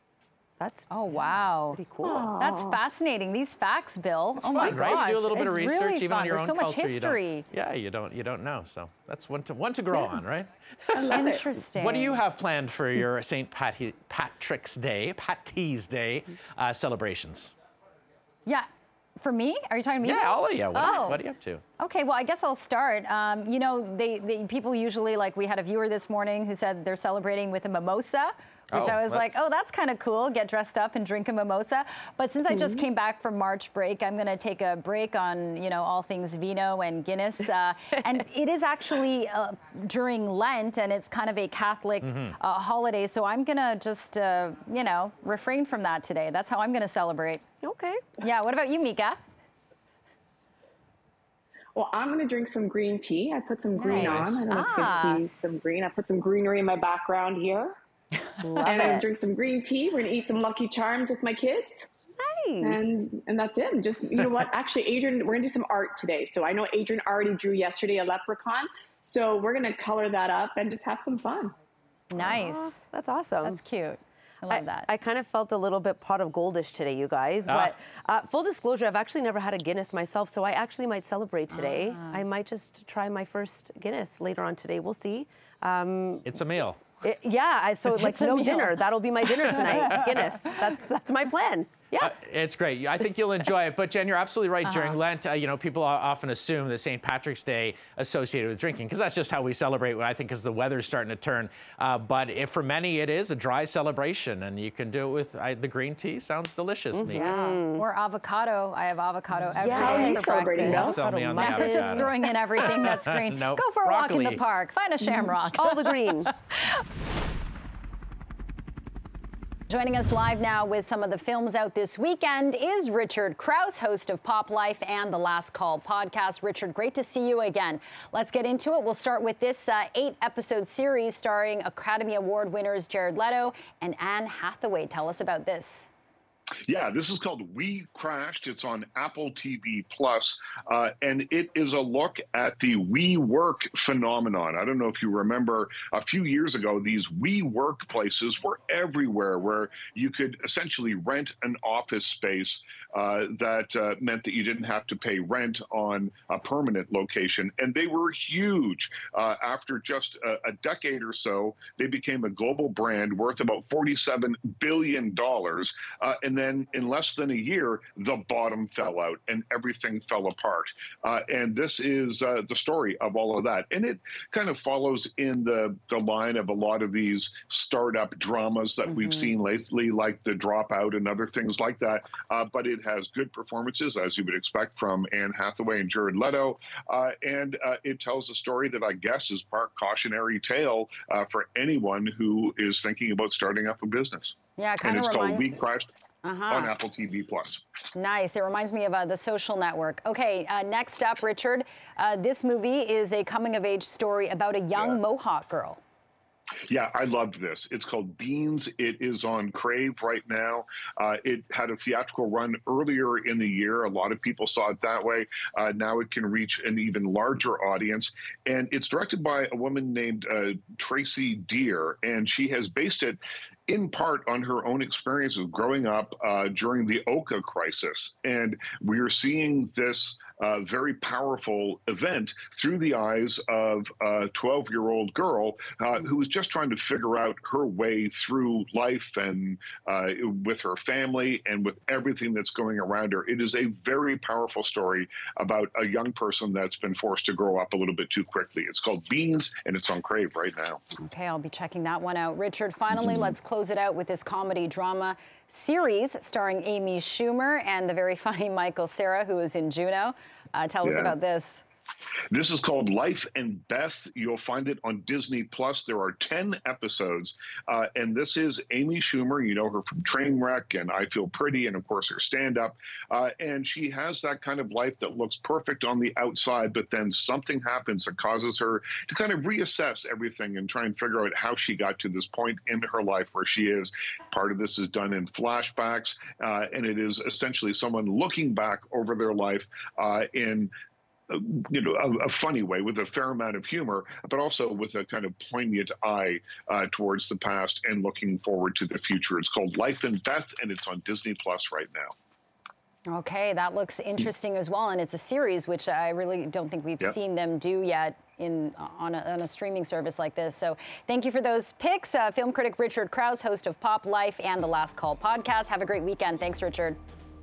That's Oh wow. pretty cool. That's fascinating. These facts, Bill. It's oh fun, my right? gosh. You do a little bit of It's research, really even fun. on your There's own so much culture. You don't- history. yeah, you don't you don't know. So that's one to one to grow on, right? Interesting. What do you have planned for your St. Pat- Patrick's Day, Patty's Day uh, celebrations? Yeah. For me? Are you talking to me? Yeah, now? all of you. What, Oh. what are you up to? Okay, well, I guess I'll start. Um, you know, they, they people usually like we had a viewer this morning who said they're celebrating with a mimosa. Which Oh, I was like, oh, that's kind of cool. Get dressed up and drink a mimosa. But since I just came back from March break, I'm going to take a break on, you know, all things vino and Guinness. Uh, and it is actually uh, during Lent, and it's kind of a Catholic uh, holiday. So I'm going to just, uh, you know, refrain from that today. That's how I'm going to celebrate. Okay. Yeah. What about you, Mika? Well, I'm going to drink some green tea. I put some green Nice. on. I don't know if you Ah. can see some green. I put some greenery in my background here. Love and I'm going it. to drink some green tea. We're going to eat some Lucky Charms with my kids. Nice. And and that's it. And just you know what? Actually, Adrian, we're gonna do some art today. So I know Adrian already drew yesterday a leprechaun. So we're gonna color that up and just have some fun. Nice. That's awesome. That's cute. I love that. I kind of felt a little bit pot of goldish today, you guys. Ah. But uh, full disclosure, I've actually never had a Guinness myself, so I actually might celebrate today. Ah. I might just try my first Guinness later on today. We'll see. Um, It's a meal. It- yeah, I, so like no dinner. That'll be my dinner tonight. Guinness. That's that's my plan. Yeah. Uh, it's great. I think you'll enjoy it. But Jen, you're absolutely right. Uh-huh. During Lent, uh, you know, people often assume that St. Patrick's Day associated with drinking because that's just how we celebrate. I think as the weather's starting to turn. Uh, but if for many it is a dry celebration, and you can do it with uh, the green tea. Sounds delicious. Mika. Yeah. Or avocado. I have avocado every day Yes. How are celebrating, breakfast. Bill? Sell me on the Not just throwing in everything that's green. Nope. Go for a walk in the park. Find a shamrock. All the green. Joining us live now with some of the films out this weekend is Richard Crouse, host of Pop Life and the Last Call podcast. Richard, great to see you again. Let's get into it. We'll start with this uh, eight episode series starring Academy Award winners Jared Leto and Anne Hathaway. Tell us about this. Yeah, this is called We Crashed. It's on Apple TV Plus, uh, and it is a look at the We Work phenomenon. I don't know if you remember a few years ago, these We Work places were everywhere, where you could essentially rent an office space uh, that uh, meant that you didn't have to pay rent on a permanent location, and they were huge. Uh, after just a, a decade or so, they became a global brand worth about forty-seven billion dollars. Uh, and then in less than a year, the bottom fell out and everything fell apart. Uh, and this is uh, the story of all of that. And it kind of follows in the, the line of a lot of these startup dramas that we've seen lately, like The Dropout and other things like that. Uh, but it has good performances, as you would expect from Anne Hathaway and Jared Leto. Uh, and uh, it tells a story that I guess is part cautionary tale uh, for anyone who is thinking about starting up a business. Yeah, it And kind of it's called reminds. We Crashed Uh-huh. on Apple TV Plus. Nice. It reminds me of uh, the social network. Okay, uh, next up, Richard. Uh, this movie is a coming of age story about a young Yeah. Mohawk girl. Yeah, I loved this. It's called Beans. It is on Crave right now. Uh, it had a theatrical run earlier in the year. A lot of people saw it that way. Uh, now it can reach an even larger audience. And it's directed by a woman named uh, Tracey Deer, and she has based it in part on her own experience of growing up uh, during the Oka crisis. And we are seeing this uh, very powerful event through the eyes of a 12 year old girl uh, who was just trying to figure out her way through life and uh, with her family and with everything that's going around her. It is a very powerful story about a young person that's been forced to grow up a little bit too quickly. It's called Beans and it's on Crave right now. Okay, I'll be checking that one out. Richard, finally, mm-hmm. let's close it out with this comedy drama series starring Amy Schumer and the very funny Michael Cera, who is in Juno. Uh, tell yeah. us about this. This is called Life and Beth. You'll find it on Disney Plus. There are 10 episodes. Uh, and this is Amy Schumer. You know her from Trainwreck and I Feel Pretty, and of course her stand up. Uh, and she has that kind of life that looks perfect on the outside, but then something happens that causes her to kind of reassess everything and try and figure out how she got to this point in her life where she is. Part of this is done in flashbacks, uh, and it is essentially someone looking back over their life uh, in you know, a, a, funny way with a fair amount of humor, but also with a kind of poignant eye uh, towards the past and looking forward to the future. It's called Life and Beth, and it's on Disney Plus right now. Okay, that looks interesting as well, and it's a series which I really don't think we've yep. seen them do yet in on a, on a, streaming service like this. So thank you for those picks. Uh, film critic Richard Crouse, host of Pop Life and the Last Call podcast. Have a great weekend. Thanks, Richard.